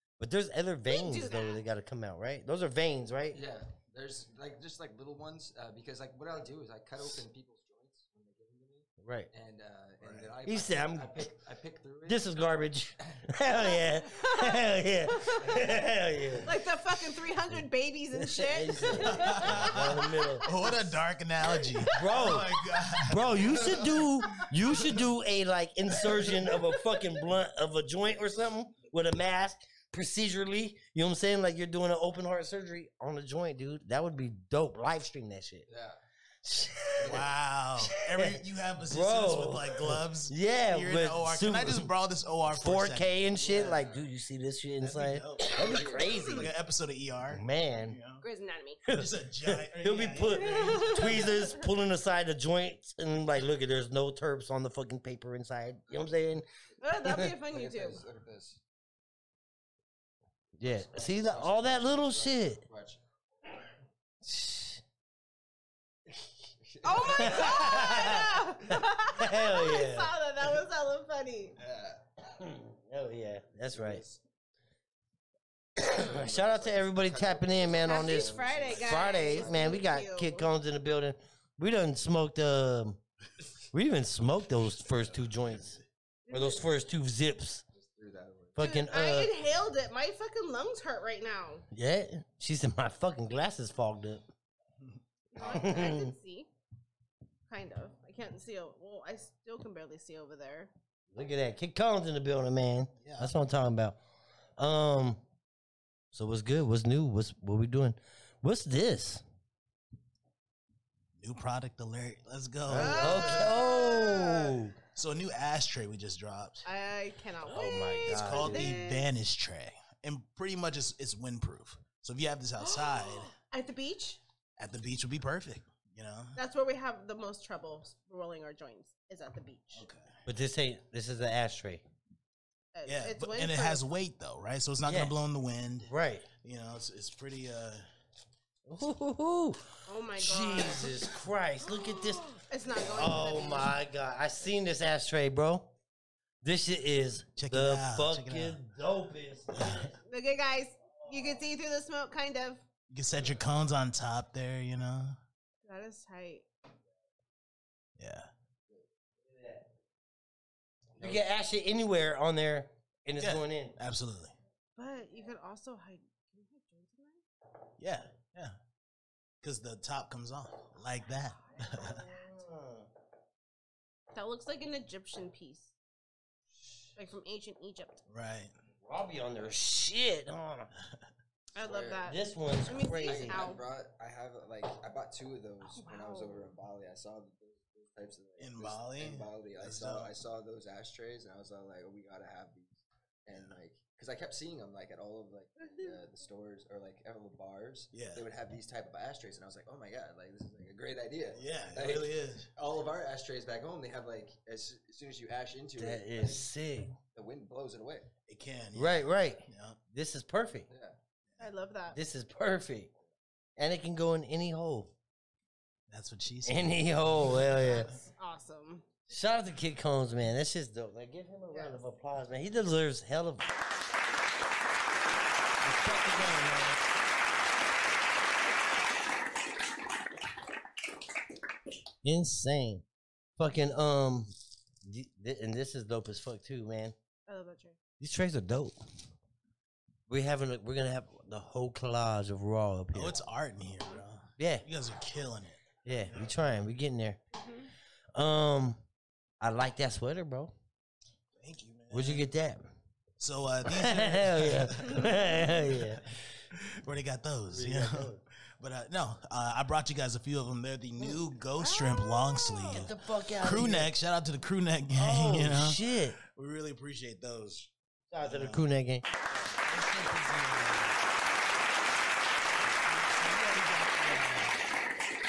but there's other do veins though that. that got to come out, right? Those are veins, right? Yeah, there's like just like little ones uh, because like what I'll do is I cut open people's joints when they give them to me, Right. and uh, Right. and then I He I said, pick- "I'm- I pick I pick through it. This is garbage. Hell yeah. Hell yeah. Hell yeah. Like the fucking 300 babies and shit. Down the middle. Oh, What a dark analogy, Bro. Oh my god. Bro, you should do you should do a like insertion of a fucking blunt of a joint or something with a mask procedurally. You know what I'm saying? Like you're doing an open heart surgery on a joint, dude. That would be dope. Live stream that shit. yeah, Wow. Every you have assistants Bro. with like gloves. Yeah, You're in but the OR. Can I super- just borrow this OR for a second? 4K and shit. Yeah. Like, dude, you see this shit inside? That'd be dope. That'd be crazy. Like an episode of ER. Man. You know? Grey's Anatomy. Just a giant. He'll be yeah, put yeah. tweezers pulling aside the joints and like, look at there's no terps on the fucking paper inside. You know what I'm saying? Oh, that'd be a fun look at YouTube. this. Look at this. Yeah. See that all that little shit. Watch. Oh my god! Hell I yeah. saw that. That was hella funny. Yeah. Oh yeah, that's right. Yeah. Shout out to everybody tapping in, man, on Happy this Friday, guys. Friday, man. We got Thank you. Kid Cones in the building. We done smoked um we even smoked those first two joints. Or those first two zips. Just threw that away. Dude, Fucking I uh inhaled it. My fucking lungs hurt right now. yeah. She said my fucking glasses fogged up. You know, I, I can see, kind of. I can't see. o- Well, I still can barely see over there. Look at that. Kid Cones in the building, man. Yeah. That's what I'm talking about. Um so what's good? What's new? What's what we doing? What's this? New product alert. Let's go. Okay. Oh. So a new ashtray we just dropped. I cannot Oh wait. my God, for called the this. Vanish Tray, and pretty much it's, it's windproof. So if you have this outside At the beach, at the beach, would be perfect. You know. that's where we have the most trouble rolling our joints. Is at the beach. Okay. But this ain't this is the ashtray. It- Yeah, it's but, and it windproof. has weight though, right? So it's not Yeah. gonna blow in the wind. Right. You know, it's, it's pretty. uh Ooh, Oh my god! Jesus Christ. Look at this. It's not going. to the Oh beach. my God. I seen this ashtray, bro. This shit is Check it the out, check fucking it dopest. Look at guys. You can see through the smoke, kind of. You can set your cones on top there. You know. That is tight. Yeah. you can ash it anywhere on there and it's Yeah. going in. Absolutely. But you could also hide. Can you hide joints in there? Yeah. Yeah. Because the top comes off like that. Ah, Ah. That looks like an Egyptian piece, like from ancient Egypt. right. I'll be on there. Shit. Oh, I love Swear. that. this one's Let me see. crazy. I, I Ow. brought. I have uh, like I bought two of those Oh, when I was wow. over in Bali. I saw th- those, those types of like, In those- Bali? In Bali, I That's saw dope. I saw those ashtrays and I was all like, oh, we gotta have these. And like because I kept seeing them like at all of like the, the stores or like at all the bars. Yeah. they would have these type of ashtrays, and I was like, oh my god, like this is like a great idea. Yeah, it Like, really is. All of our ashtrays back home, they have like as, as soon as you ash into That it, is sick. the wind blows it away. It can. Yeah. Right, right. Yeah. This is perfect. Yeah, I love that. This is perfect. And it can go in any hole. That's what she said. Any hole. Hell yeah. That's awesome. Shout out to Kid Combs, man. That's just dope. Like, give him a round of applause, man. He deserves hell of. Respect the game, man. Insane. Fucking um, th- th- and this is dope as fuck too, man. I love that train. These tracks are dope. We're having a, we're gonna have the whole collage of raw up here. Oh, it's art in here, bro. yeah, You guys are killing it. yeah. We trying. We getting there. Um, I like that sweater, bro. Thank you, man. Where'd you get that? So uh, these are- Hell yeah. Hell yeah. Where they got those? You know. But uh, no, uh, I brought you guys a few of them. They're the new Ghost Shrimp long sleeve. Get Oh, the fuck out. Crew here. neck. Shout out to the crew neck gang. Oh you know, shit. we really appreciate those. Shout out to the crew neck gang. This shrimp is,